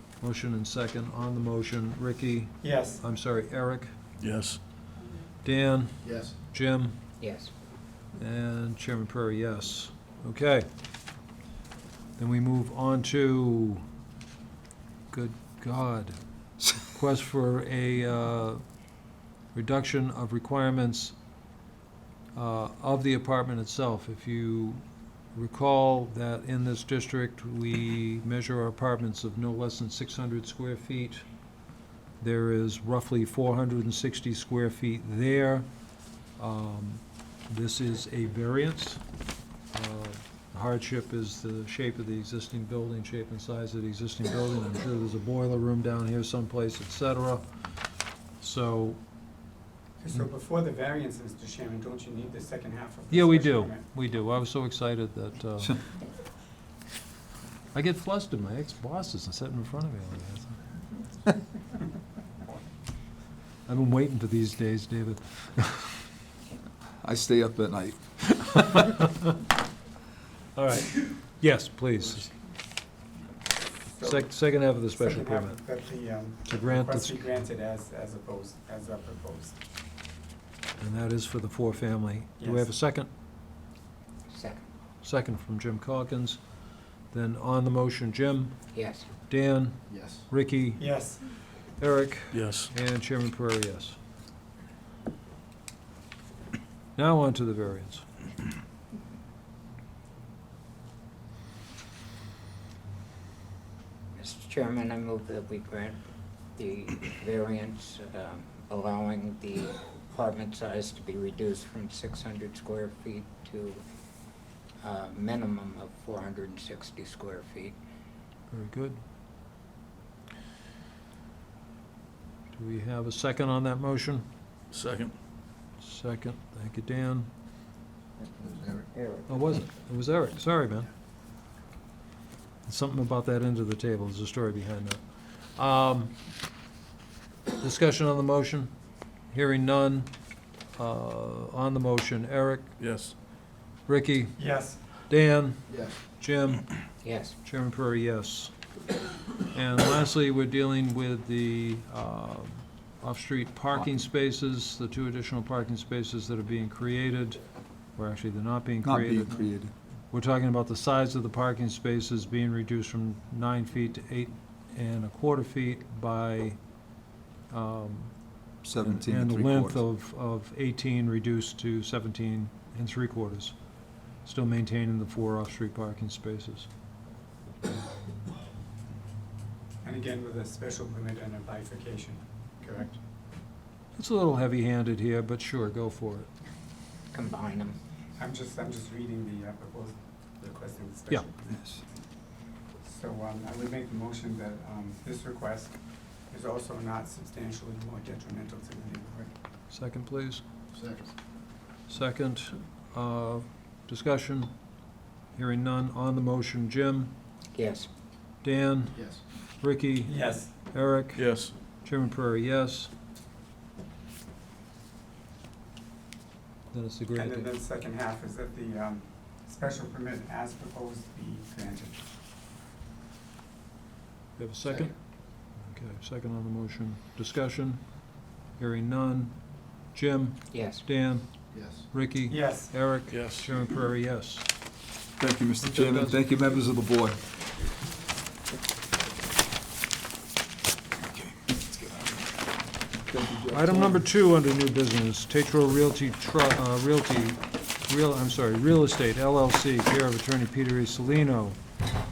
Motion and second on the motion. Ricky, Yes. I'm sorry, Eric, Yes. Dan, Yes. Jim, Yes. and Chairman Prairie, yes. Okay. Then we move on to, good God, request for a uh, reduction of requirements uh, of the apartment itself. If you recall that in this district, we measure our apartments of no less than 600 square feet. There is roughly 460 square feet there. Um, This is a variance. Uh, The Hardship is the shape of the existing building, shape and size of the existing building. I'm sure there's a boiler room down here someplace, et cetera. So, So before the variance, Mr. Chairman, don't you need the second half of the yeah, we do, special permit? we do. I was so excited that, uh, I get flustered, my ex-boss isn't sitting in front of me like that. I've been waiting for these days, David. I stay up at night. All right, yes, please. So Sec- Second half of the special second half permit. That the, um, To grant request the- be granted as, as opposed, as uh, proposed. And that is for the four-family. Do we have a Yes. second? Second. Second from Jim Calkins. Then on the motion, Jim, Yes. Dan, Yes. Ricky, Yes, Eric, Yes. and Chairman Prairie, yes. Now on to the variance. Mr. Chairman, I move that we grant the variance um, allowing the apartment size to be reduced from 600 square feet to a minimum of 460 square feet. Very good. Do we have a second on that motion? Second. Second, thank you, Dan. Eric? Oh, was it? It was Eric, sorry, man. Something about that end of the table, there's a story behind that. Um, Discussion on the motion, hearing none. Uh, On the motion, Eric, Yes. Ricky, yes, Dan, Yes. Jim, Yes. Chairman Prairie, yes. And lastly, we're dealing with the uh, off-street parking spaces, the two additional parking spaces that are being created, or actually, they're not being Not being created. created. We're talking about the size of the parking spaces being reduced from nine feet to eight and a quarter feet by, um, and Seventeen and the three length quarters. of, of eighteen reduced to seventeen and three quarters. Still maintaining the four off-street parking spaces. and again with a special permit and a bifurcation, correct? It's a little heavy-handed here, but sure, go for it. Combine them. I'm just, I'm just reading the uh, proposed, requesting the Yeah. special. Yes. So um, I would make the motion that um, this request is also not substantially more detrimental to the neighborhood. Second, please. Second. Second, uh, discussion, hearing none. On the motion, Jim, Yes. Dan, Yes. Ricky, Yes, Eric. Yes. Chairman Prairie, yes. Then it's the and then granted. the second half is that the um, special permit as proposed be granted. You have a second? Okay, second on the motion. Discussion? Hearing none. Jim, Yes. Dan, Yes. Ricky, Yes, Eric? Yes. Chairman Prairie, yes. Thank you, Mr. Chairman. does it. Thank you, members of the board. Thank you, Jeff. Item number two under new business, Tetro Realty, Tru- uh, Realty, Real, I'm sorry, Real Estate LLC, care of attorney Peter E. Salino,